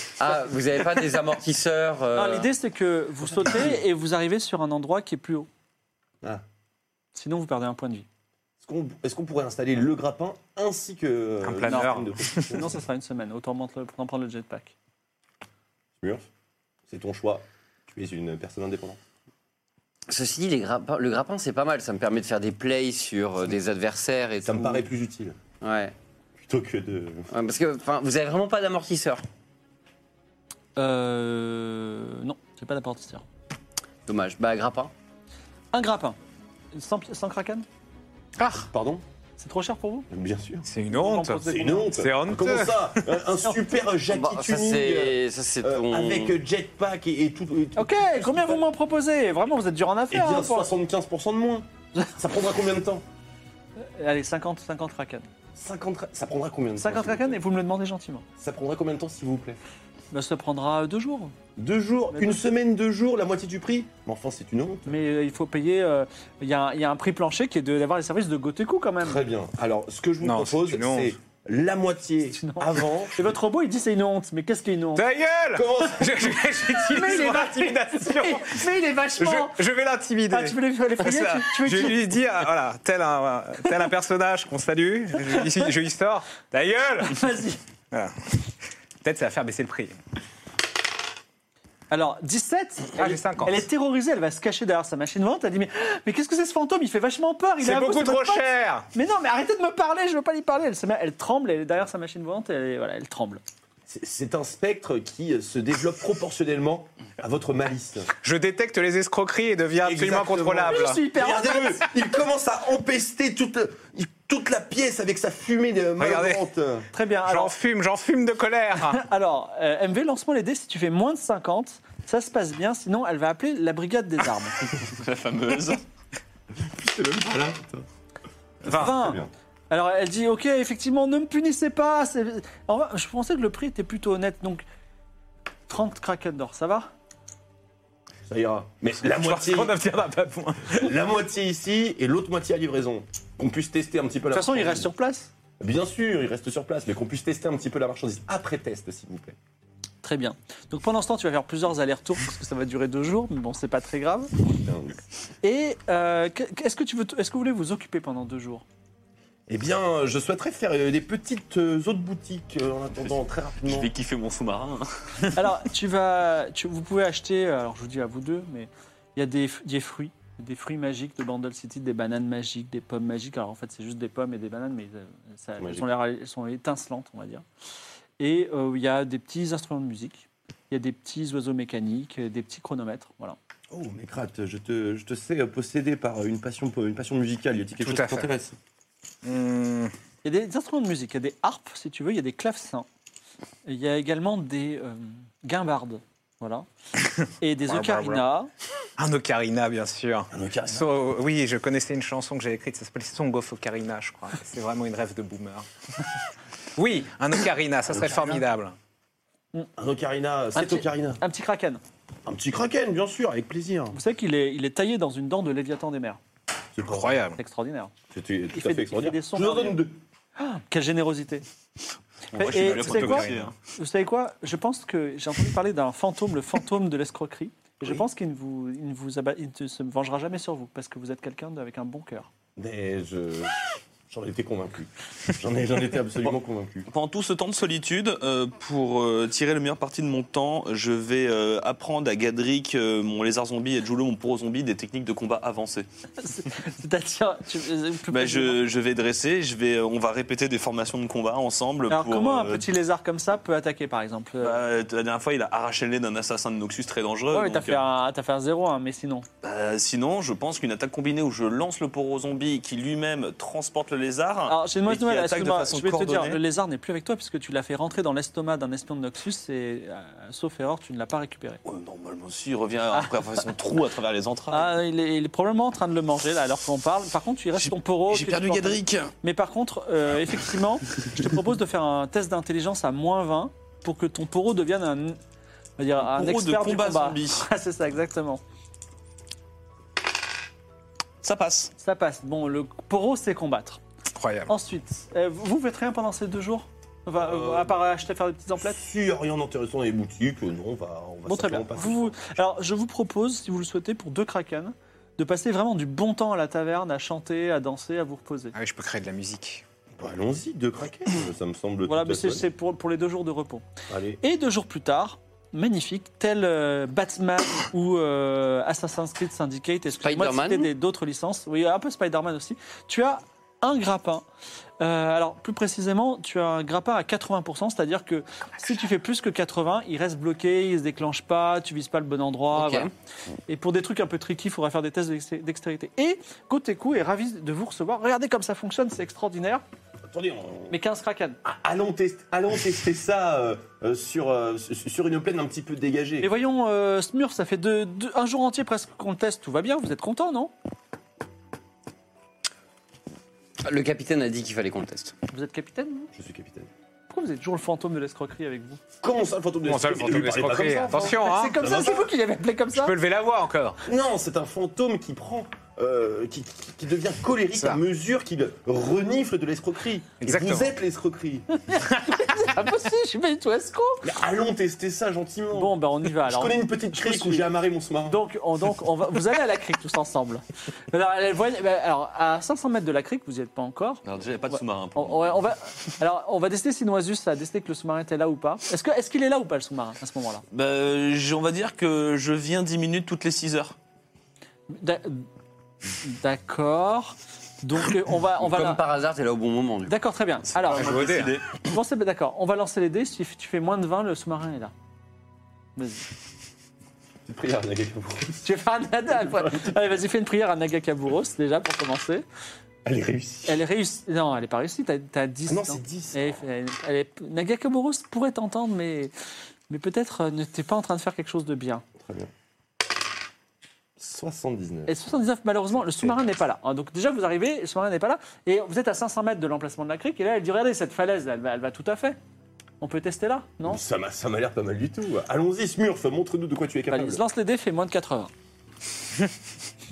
Ah, vous avez pas des amortisseurs euh, Non, L'idée, c'est que vous sautez et vous arrivez sur un endroit qui est plus haut. Ah. Sinon, vous perdez un point de vie. Est-ce qu'on est-ce qu'on pourrait installer le grappin ainsi que euh, Un le planeur. système de propulsion Sinon, ça sera une semaine. Autant montre- autant prendre le jetpack. Murph, c'est ton choix. Tu es une personne indépendante. Ceci dit, les grappins- le grappin, c'est pas mal. Ça me permet de faire des plays sur euh, des adversaires et Ça tout. me paraît plus utile Ouais. plutôt que de. Ouais, parce que enfin, vous avez vraiment pas d'amortisseur. Euh, non, j'ai pas d'apportisseur. Dommage. Bah, grappin. Un grappin. Sans, pi- sans kraken Ah Pardon C'est trop cher pour vous Bien sûr. C'est une On honte propose des C'est une combats. honte. C'est honteux. Comment ça Un un super jacky Bah, ça, tuning, c'est ça, c'est euh, ton. avec jetpack et, et tout. et tout. Ok, combien vous m'en proposez Vraiment, vous êtes dur en Eh affaires. bien, hein, pour- 75% de moins. Ça prendra combien de temps Allez, 50, 50 kraken. 50 ra- Ça prendra combien de temps 50 s'il vous kraken plaît et vous me le demandez gentiment. Ça prendra combien de temps, s'il vous plaît Bah, ça prendra deux jours. Deux jours, Mais une non. semaine, deux jours, la moitié du prix Mais enfin, c'est une honte. Mais euh, il faut payer. euh, Il y, a un- il y a un prix plancher qui est de- d'avoir les services de Goteku quand même. Très bien. Alors, ce que je vous Non, propose, c'est une honte. c'est la moitié C'est une honte. avant. Et votre robot, il dit c'est une honte. Mais qu'est-ce qui est une honte Ta gueule Comment Je- je- J'utilise mon intimidation. Mais il est Je, vachement. je vais l'intimider. Ah, tu veux les, les frayer, Ça, tu, tu veux je qui lui dis, ah, voilà, tel un, tel un personnage qu'on salue, je, lui dis- je lui sors, ta gueule Vas-y. Voilà. Peut-être ça va faire baisser le prix. Alors, 17, Ah, elle, j'ai 50. elle est terrorisée, elle va se cacher derrière sa machine volante. Elle dit Mais, mais qu'est-ce que c'est ce fantôme Il fait vachement peur. il est C'est à vous, beaucoup votre trop pote. cher Mais non, mais arrêtez de me parler, je veux pas lui parler. Elle, se met- elle tremble, elle est derrière sa machine volante, et elle, voilà, elle tremble. C'est- C'est un spectre qui euh, se développe proportionnellement à votre malice. Je détecte les escroqueries et deviens absolument Exactement. incontrôlable. Je suis hyper. Regardez-le, il commence à empester toute, il- toute la pièce avec sa fumée de Regardez. malodorante. Très bien. J'en Alors, fume, j'en fume de colère. alors euh, MV, lance-moi les dés. Si tu fais moins de 50, ça se passe bien, sinon elle va appeler la brigade des armes. La fameuse. Ah, Vingt. bien. Alors elle dit ok effectivement ne me punissez pas. c'est- En vrai, je pensais que le prix était plutôt honnête donc 30 kraken d'or ça va Ça ira. Mais la Je pense moitié, qu'on n'obtiendra ah, pas moins. la moitié ici et l'autre moitié à livraison. Qu'on puisse tester un petit peu De la toute façon il marchandise. reste sur place. Bien sûr, il reste sur place, mais qu'on puisse tester un petit peu la marchandise après test, s'il vous plaît. Très bien. Donc pendant ce temps tu vas faire plusieurs allers-retours parce que ça va durer deux jours mais bon c'est pas très grave. Et euh, que- est-ce que tu veux est-ce que vous voulez vous occuper pendant deux jours Eh bien, je souhaiterais faire euh, des petites euh, autres boutiques euh, en attendant très Je rapidement. vais kiffer mon sous-marin. hein. Alors tu vas tu- vous pouvez acheter alors je vous dis à vous deux mais il y a des, des fruits des fruits magiques de Bandle City, des bananes magiques, des pommes magiques. Alors en fait, c'est juste des pommes et des bananes, mais euh, ça, elles, Magique. ont l'air- elles sont étincelantes, on va dire. Et euh, il y a des petits instruments de musique, il y a des petits oiseaux mécaniques, euh, des petits chronomètres. Voilà. Oh, mais Krat, je te, je te sais euh, possédé par euh, une passion, une passion musicale. Y a-t-il quelque Tout chose à qui fait. t'intéresse Hmm, Il y a des instruments de musique, il y a des harpes, si tu veux, il y a des clavecins. Il y a également des euh, guimbardes, voilà. Et des Bra, bra, bra. ocarinas. Un ocarina, bien sûr. Un ocarina. So- oui, je connaissais une chanson que j'ai écrite, ça s'appelle Song of Ocarina, je crois. C'est vraiment une rêve de boomer. oui, un ocarina, ça serait formidable. Un ocarina, cet petit- ocarina. Un petit kraken. Un petit kraken, bien sûr, avec plaisir. Vous savez qu'il est, il est taillé dans une dent de Léviathan des mers. C'est Incroyable. C'est extraordinaire. C'était Il fait tout à des- fait il fait extraordinaire. des sons Je vous en donne deux. Quelle générosité. Moi, je Et suis là tu pour sais te quoi conquérir. Vous savez quoi Je pense que j'ai entendu parler d'un fantôme, le fantôme de l'escroquerie. Et Je pense qu'il ne, vous, il ne, vous abat- il ne se vengera jamais sur vous parce que vous êtes quelqu'un avec un bon cœur. Mais je. J'en étais convaincu. J'en ai- j'en étais absolument convaincu. Pendant tout ce temps de solitude, euh, pour euh, tirer le meilleur parti de mon temps, je vais euh, apprendre à Gadrick, euh, mon lézard zombie, et Julo, mon pro zombie, des techniques de combat avancées. C'est-à-dire, tu- euh, plus Bah, précisément. je, je vais dresser, je vais, euh, on va répéter des formations de combat ensemble. Alors, pour, comment un euh, petit lézard comme ça peut attaquer, par exemple Euh, bah, la dernière fois, il a arraché le nez d'un assassin de Noxus très dangereux. Ouais, mais t'as Bah, donc, euh, fait, un- t'as fait un 0 mais sinon. Bah, sinon, je pense qu'une attaque combinée où je lance le poro zombie qui lui-même transporte le lézard. Alors, j'ai une mauvaise et Ah, qui nouvelle, attaque de excuse-moi, façon je vais te dire, coordonnée. le lézard n'est plus avec toi puisque tu l'as fait rentrer dans l'estomac d'un espion de Noxus et, euh, sauf erreur, tu ne l'as pas récupéré. Ouais, normalement, si, il revient après avoir fait son trou à travers les entrailles. Ah, il est, il est probablement en train de le manger là, alors qu'on parle. Par contre, il reste ton poro. que J'ai tu perdu portes. Gadrick. Mais par contre, euh, effectivement, je te propose de faire un test d'intelligence à moins 20 pour que ton poro devienne un, on va dire, un Poro de expert du combat combat. zombie. Ah, C'est ça, exactement. Ça passe. Ça passe. Bon, le poro, c'est combattre. Incroyable. Ensuite, euh, vous faites rien pendant ces deux jours Enfin, euh, Euh, À part acheter, faire des petites emplettes S'il n'y a rien d'intéressant dans les boutiques, euh, non, on va, on va Bon, très bien. certainement pas- Vous- alors, je vous propose, si vous le souhaitez, pour deux kraken, de passer vraiment du bon temps à la taverne, à chanter, à danser, à vous reposer. Ah oui, je peux créer de la musique. Bah, Allons-y, deux craquettes, ça me semble. Voilà, tout mais à c'est fait. c'est pour, pour les deux jours de repos. Allez. Et deux jours plus tard, magnifique, tel euh, Batman ou euh, Assassin's Creed Syndicate, excusez-moi de Spider-Man. citer des- d'autres licences, oui, un peu Spider-Man aussi, tu as un grappin. Euh, alors, plus précisément, tu as un grappin à 80%, c'est-à-dire que si tu fais plus que 80, il reste bloqué, il se déclenche pas, tu vises pas le bon endroit. Ok. voilà. Et pour des trucs un peu tricky, il faudra faire des tests de dex- dextérité. Et côté coup, est ravi de vous recevoir. Regardez comme ça fonctionne, c'est extraordinaire. Attendez, on- Mais 15 kraken. Ah, allons, test- allons tester ça euh, euh, sur, euh, sur une plaine un petit peu dégagée. Mais voyons, euh, Smurf, ça fait deux- deux- un jour entier presque qu'on le teste, tout va bien, vous êtes content, non Le capitaine a dit qu'il fallait qu'on le teste. Vous êtes capitaine vous Je suis capitaine. Pourquoi vous êtes toujours le fantôme de l'escroquerie avec vous Comment ça, le fantôme de Comment ça, le l'escroquerie fantôme Lui, parlez pas d'escroquerie comme ça, enfin. Attention, hein Ah, C'est comme ça, c'est vous qui l'avez appelé comme Je ça peux lever la voix encore. Non, c'est un fantôme qui prend. euh, qui, qui- qui devient colérique Ça. à mesure qu'il renifle de l'escroquerie. Et Exactement. Vous êtes l'escroquerie. C'est impossible, Ah, je suis pas du tout escroc Mais allons tester ça gentiment. Bon, ben on y va je alors. connais une petite crique suis- où j'ai amarré mon smart. Donc, on, donc on va, vous allez à la crique tous ensemble. Alors, elle- elle voit- ben, alors, à 500 mètres de la crique, vous n'y êtes pas encore. Alors, déjà, il n'y a pas de sous-marin. On, pour moi. on va- on va, alors, on va décider si Noisus a décidé que le sous-marin était là ou pas. Est-ce que- est-ce qu'il est, là ou pas le sous-marin à ce moment-là Bah, j- on va dire que je viens 10 minutes toutes les 6 heures. D'a- D'accord. Donc, on va, on va. Comme la- par hasard, t'es là au bon moment. du coup. D'accord, très bien. Alors, Ah, Je vois des- Idée. Bon, c'est ben, d'accord. On va lancer les dés. Si tu fais moins de 20, le sous-marin est là. Vas-y. Petite prière, Nagakaburo. Tu vas faire un nada après. Allez, vas-y, fais une prière à Nagakaburos, déjà, pour commencer. Elle est réussie. Elle est réussie. Non, elle est pas réussie. T'as, t'as 10. Ah non, non c'est 10. Elle est- elle- elle est- Nagakaburos pourrait t'entendre, mais, mais peut-être euh, ne t'es pas en train de faire quelque chose de bien. 79. Et 79, malheureusement, le sous-marin n'est pas là. hein. Donc, déjà, vous arrivez, le sous-marin n'est pas là. Et vous êtes à 500 mètres de l'emplacement de la crique. Et là, elle dit Regardez, cette falaise, elle va, elle va tout à fait. On peut tester là, non Ça m'a, ça m'a l'air pas mal du tout. Allons-y, Smurf, montre-nous de quoi tu es capable. Valise, lance les dés, fait moins de 80.